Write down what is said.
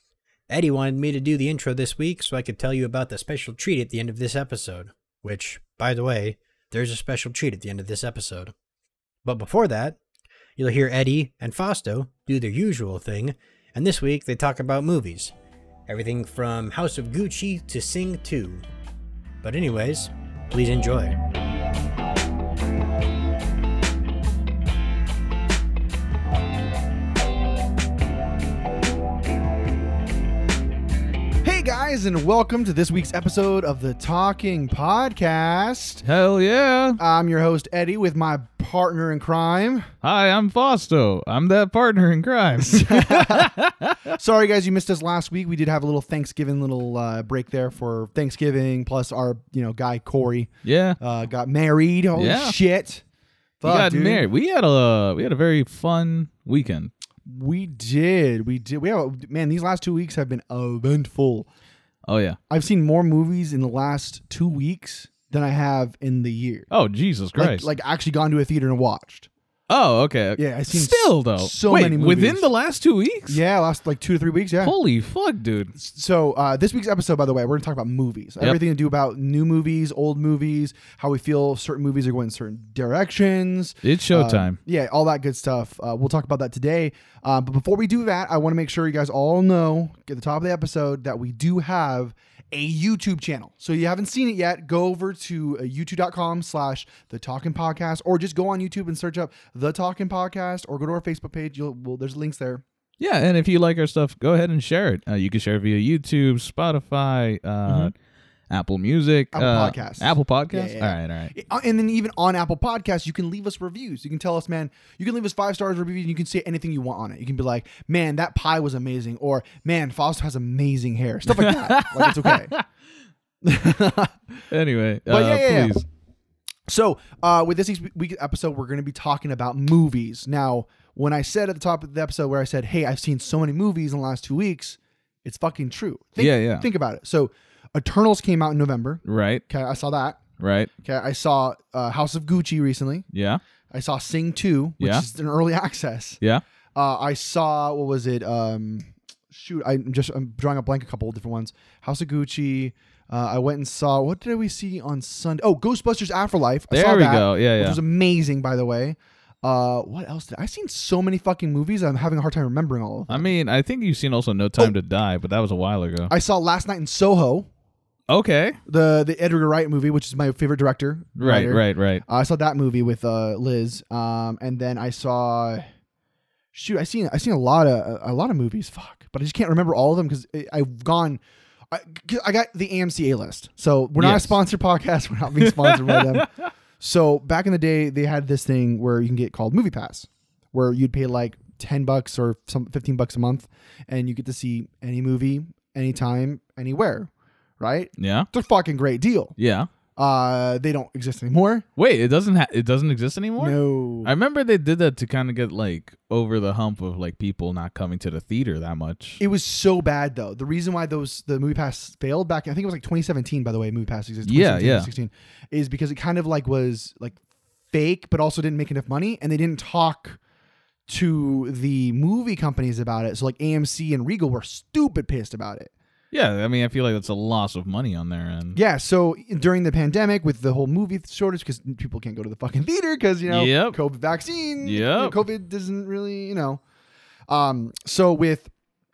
Eddie wanted me to do the intro this week so I could tell you about the special treat at the end of this episode, which, by the way, there's a special treat at the end of this episode. But before that, you'll hear Eddie and Fausto do their usual thing, and this week they talk about movies. Everything from House of Gucci to Sing 2. But, anyways, please enjoy. Hey guys, and welcome to this week's episode of the Talking Podcast. Hell yeah. I'm your host Eddie with my partner in crime. Hi, I'm Fausto. I'm that partner in crime. Sorry guys, you missed us last week. We did have a little Thanksgiving little uh, break there for Thanksgiving. Plus our you know guy Corey yeah. uh, got married. Holy Yeah. shit! we Fuck, got dude. married. We had a we had a very fun weekend. We did. We did. We have a, man. These last two weeks have been eventful. Oh yeah. I've seen more movies in the last two weeks than I have in the year. Oh Jesus Like, Christ. like actually gone to a theater and watched. oh okay. Yeah, I've seen still s- though. so Wait, many movies. within the last two weeks. Yeah, last like two to three weeks. Yeah. Holy fuck, dude. So uh, this week's episode, by the way, we're gonna talk about movies. Everything to do about new movies, old movies, how we feel certain movies are going in certain directions. It's Uh, showtime. yeah, all that good stuff. Uh, we'll talk about that today. Uh, but before we do that, I want to make sure you guys all know at the top of the episode that we do have a YouTube channel. So if you haven't seen it yet, go over to uh, youtube.com slash the talking podcast or just go on YouTube and search up the talking podcast or go to our Facebook page. You'll well, there's links there. yeah, and if you like our stuff, go ahead and share it. Uh, you can share it via YouTube, Spotify, uh, Apple Music, Mm-hmm. Apple uh, Podcasts. Apple Podcasts. Yeah, yeah, yeah. All right, all right. Uh, and then even on Apple Podcasts, you can leave us reviews. You can tell us, man, you can leave us five stars reviews. And you can say anything you want on it. You can be like, man, that pie was amazing, or man, Foster has amazing hair, stuff like that. like it's okay. Anyway, But uh, yeah, yeah, yeah. please. So, uh, with this week's- week's episode, we're going to be talking about movies. Now, when I said at the top of the episode where I said, "Hey, I've seen so many movies in the last two weeks," it's fucking true. Think, Yeah, yeah. Think about it. So, Eternals came out in November. Right, Okay, I saw that. right. Okay, I saw uh, House of Gucci recently. Yeah, I saw Sing Two, which Yeah. is an early access. yeah. Uh, I saw what was it? Um, shoot, I'm just I'm drawing a blank. A couple of different ones. House of Gucci. Uh, I went and saw what did we see on Sunday? Oh, Ghostbusters Afterlife. I saw There we that, go. Yeah, Which yeah. was amazing, by the way. Uh, what else did I've seen so many fucking movies? I'm having a hard time remembering all of them. I mean, I think you've seen also No Oh. Time to Die, but that was a while ago. I saw Last Night in Soho, okay. the the Edgar Wright movie, which is my favorite director. Right, writer. right, right. I saw that movie with uh, Liz, um, and then I saw. Shoot, I seen I seen a lot of a, a lot of movies. Fuck, but I just can't remember all of them because I've gone. I, 'cause I got the AMC A list, so we're not a Yes. sponsored podcast. We're not being sponsored by them. So back in the day, they had this thing where you can get called Movie Pass, where you'd pay like ten bucks or some fifteen bucks a month, and you get to see any movie, anytime, anywhere. Right? Yeah. It's a fucking great deal. Yeah. Uh, they don't exist anymore. Wait, it doesn't ha- it doesn't exist anymore? No. I remember they did that to kind of get like over the hump of like people not coming to the theater that much. It was so bad though. The reason why those the movie pass failed back, I think it was like 2017. By the way, movie pass existed. Yeah, 2017, yeah. 2016, is because it kind of like was like fake, but also didn't make enough money, and they didn't talk to the movie companies about it. So like AMC and Regal were stupid pissed about it. yeah, I mean, I feel like that's a loss of money on their end. Yeah. So during the pandemic, with the whole movie shortage, because people can't go to the fucking theater because you know Yep. COVID vaccine. Yep. you know, COVID doesn't really you know. Um. So with